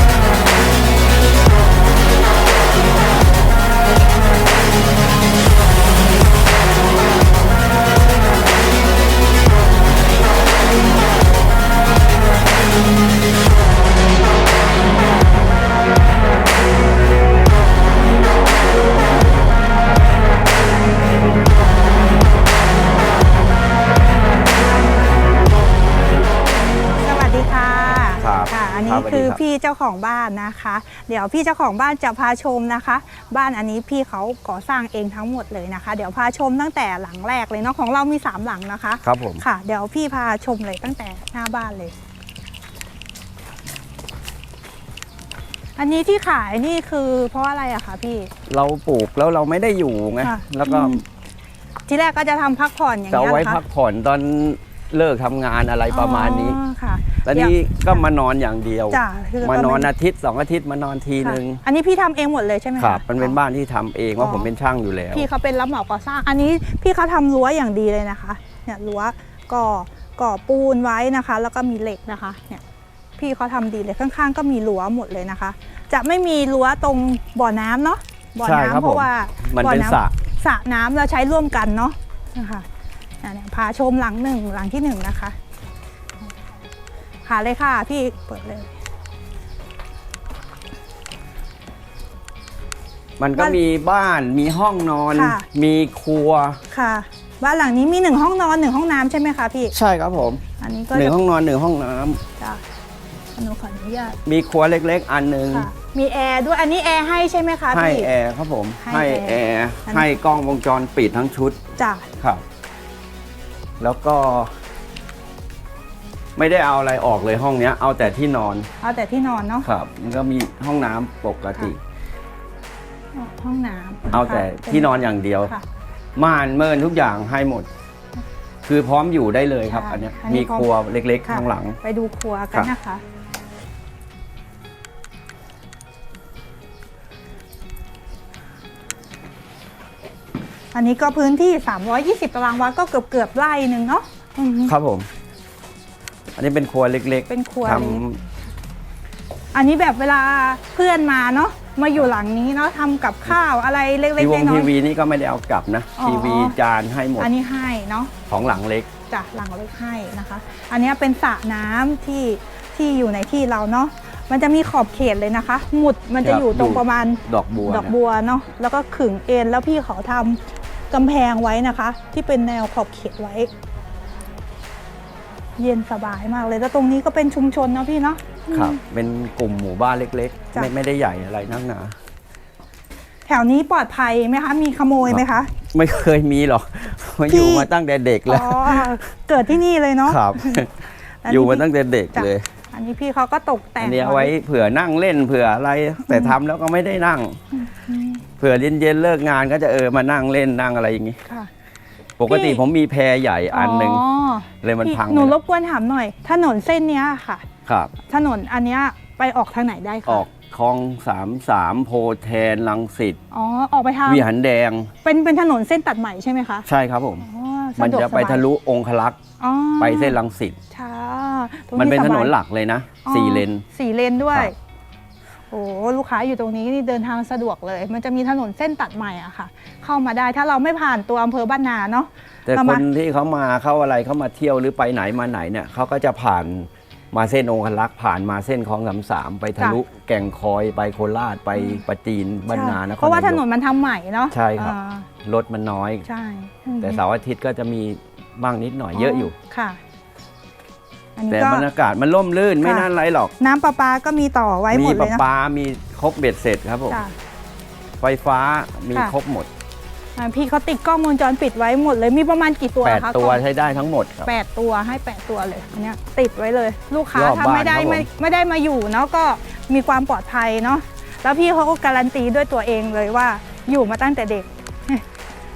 อันคนี้รับสวัสดีคือครับพี่เจ้าของบ้านนะคะ เดี๋ยวพี่เจ้าของบ้านจะพาชมนะคะ บ้านอันนี้พี่เขาก่อสร้างเองทั้งหมดเลยนะคะ เดี๋ยวพาชมตั้งแต่หลังแรกเลยเนาะของเรามีสามหลังนะคะครับผมค่ะ เดี๋ยวพี่พาชมเลยตั้งแต่หน้าบ้านเลย อันนี้ที่ขายนี่คือเพราะอะไรอะคะพี่ เราปลูกแล้วเราไม่ได้อยู่ไงค่ะแล้วก็อืม ที่แรกก็จะทำพักผ่อนอย่างจะเอาเงี้ยไว้เหรอคะพักผ่อนตอน เลิกทำงานอะไรประมาณนี้ อ๋อค่ะแล้วนี่ก็มานอนอย่างเดียว จ้ะคือมานอนก็อาทิตย์สองอาทิตย์มานอนทีค่ะนึงอันนี้พี่ทำเองหมดเลยใช่ไหมครัคะบมันเป็นบ้านที่ทำเองว่าอ๋อ ผมเป็นช่างอยู่แล้ว พี่เขาเป็นรับเหมาก่อสร้าง อันนี้พี่เขาทำรั้วอย่างดีเลยนะคะ เนี่ยรั้วก่อก่อปูนไว้นะคะ แล้วก็มีเหล็กนะคะ เนี่ยพี่เขาทำดีเลยข้างๆ ก็มีรั้วหมดเลยนะคะ จะไม่มีรั้วตรงบ่อน้ำเนาะบ่อใช่ครับน้ำเพราะว่ามันบ่อเป็นน้ำสระ สระน้ำเราใช้ร่วมกันเนาะนะคะ อะเนี่ยพาชมหลังหนึ่งหลังที่หนึ่งนะคะค่ะเลยค่ะพี่เปิดเลย มันก็บ้านมีบ้านมีห้องนอน ค่ะ มีครัว ค่ะ บ้านหลังนี้มีหนึ่งห้องนอนหนึ่งห้องน้ำใช่ไหมคะพี่ ใช่ครับผมอันนี้ก็หนึ่จะงห้องนอนหนึ่งห้องน้ำจ้ะหนูขออนุญาตมีครัวเล็กๆ อันหนึ่งค่ะ มีแอร์ด้วย อันนี้แอร์ให้ใช่ไหมคะให้พี่ แอร์ครับผมให้ให้แอแอร์ร์อันนี้ให้กล้องวงจรปิดทั้งชุดจ้ะ ครับ แล้วก็ ไม่ได้เอาอะไรออกเลยห้องเนี้ย เอาแต่ที่นอนเอาแต่ที่นอนเนาะครับ มันก็มีห้องน้ำปกติ ห้องน้ำเอาแต่ค่ะที่นอนอย่างเดียว ค่ะ ม่านเมินทุกอย่างให้หมด คือพร้อมอยู่ได้เลยครับใช่อันเนี้ยอันนี้มีพร้อมครัวเล็กๆค่ะ ข้างหลัง ไปดูครัวกัครันบนะคะ อันนี้ก็พื้นที่ 320 ตารางวาก็เกือบเกือบๆไร่หนึ่งเนาะอืม ครับผม อันนี้เป็นครัวเล็กเป็นครัวทเล็ก อันนี้แบบเวลาเพื่อนมาเนาะมาอยู่หลังนี้เนาะทำกับข้าวอะไรเล็กำทีวงๆน้ทีอยวีนี่ก็ไม่ได้เอากลับนะ อ๋อ ทีวีจานให้หมดๆอันนี้ให้เนาะ ของหลังเล็กจ้ะหลังเล็กให้นะคะ อันนี้เป็นสระน้ำที่ที่อยู่ในที่เราเนาะ มันจะมีขอบเขตเลยนะคะ หมุดมันจะครับอยู่ตรงอยู่ ประมาณดอกบัวดอกนะบัวเนาะ แล้วก็ขึงเอ็นแล้วพี่เขาทำ กำแพงไว้นะคะ ที่เป็นแนวขอบเขตไว้ เย็นสบายมากเลยแล้วตรงนี้ก็เป็นชุมชนเนาะพี่เนาะ ครับ เป็นกลุ่มหมู่บ้านเล็กๆ จ้ะ ไม่ไม่ได้ใหญ่อะไรนักหนา แถวนี้ปลอดภัยไหมคะ มีขโมยไหมคะ ไม่เคยมีหรอกมาอยู่พี่มาตั้งแต่เด็กแล้วอ๋อเกิดที่นี่เลยเนาะครับอันนี้อยู่มาตั้งแต่เด็กจ้ะเลย อันนี้พี่เขาก็ตกแต่อังนนี้เอาไว้เผื่อนั่งเล่นเผื่ออะไร แต่ทำแล้วก็ไม่ได้นั่ง เผื่อเย็นๆเลิกงานก็จะเออมานั่งเล่นนั่งอะไรอย่างงี้ ค่ะ ปกติพี่ ผมมีแพรใหญ่อันหนึ่งอ๋อเลยมันพี่พังหนูไปรแล้วบกวนถามหน่อย ถนนเส้นเนี้ยค่ะ ครับ ถนนอันเนี้ยไปออกทางไหนได้อคะอกคลองสามสามโพแทนลังสิตอ๋อออกไปทางวิหารแดงเป็นเป็นถนนเส้นตัดใหม่ใช่ไหมคะใช่ครับผม อ๋อสมันดวกจะไปสบายทะลุองคลักษ์อ๋อไปเส้นลังสิตช้าตรงมันเป็นถนนสบายหลักเลยนะอ๋อสี่เลน สี่เลนด้วย ครับโอ้ลูกค้าอยู่ตรงนี้นี่เดินทางสะดวกเลย มันจะมีถนนเส้นตัดใหม่อะค่ะ เข้ามาได้ถ้าเราไม่ผ่านตัวอำเภอบ้านนาเนาะแต่เราคมานที่เขามาเขาอะไรเขามาเที่ยวหรือไปไหนมาไหนเนี่ยเขาก็จะผ่านมาเส้นองคลักษ์ผ่านมาเส้นคลองสามสามไปทะลุแก่งคอยไปโคราชไปปราจีนบรรณานครเพราะว่าถนนยกมันทำใหม่เนาะใช่ครับ อ่ารถมันน้อย ใช่แต่เสาร์อาทิตย์ก็จะมีบ้างนิดหน่อยเยอะอยู่ ค่ะ อันนี้แต่ก็บรรยากาศมันร่มรื่นไม่ค่ะน่าไรหรอก น้ำประปาก็มีต่อไว้หมีมดปเลลายนะปลามีครบเบ็ดเสร็จครับผม จ้ะ ไฟฟ้ามีค่ะ ครบหมด อ่าพี่เขาติดกล้องวงจรปิดไว้หมดเลยมีประมาณกี่ตัวแปดคะตัวกล้อง ใช้ได้ทั้งหมดครับ แปดตัวให้แปดตัวเลยอันเนี้ยติดไว้เลย ลูกค้ารอบถ้าบ้านไม่ได้ครับผม ไม่ไม่ได้มาอยู่เนาะก็มีความปลอดภัยเนาะแล้วพี่เขาก็การันตีด้วยตัวเองเลยว่าอยู่มาตั้งแต่เด็ก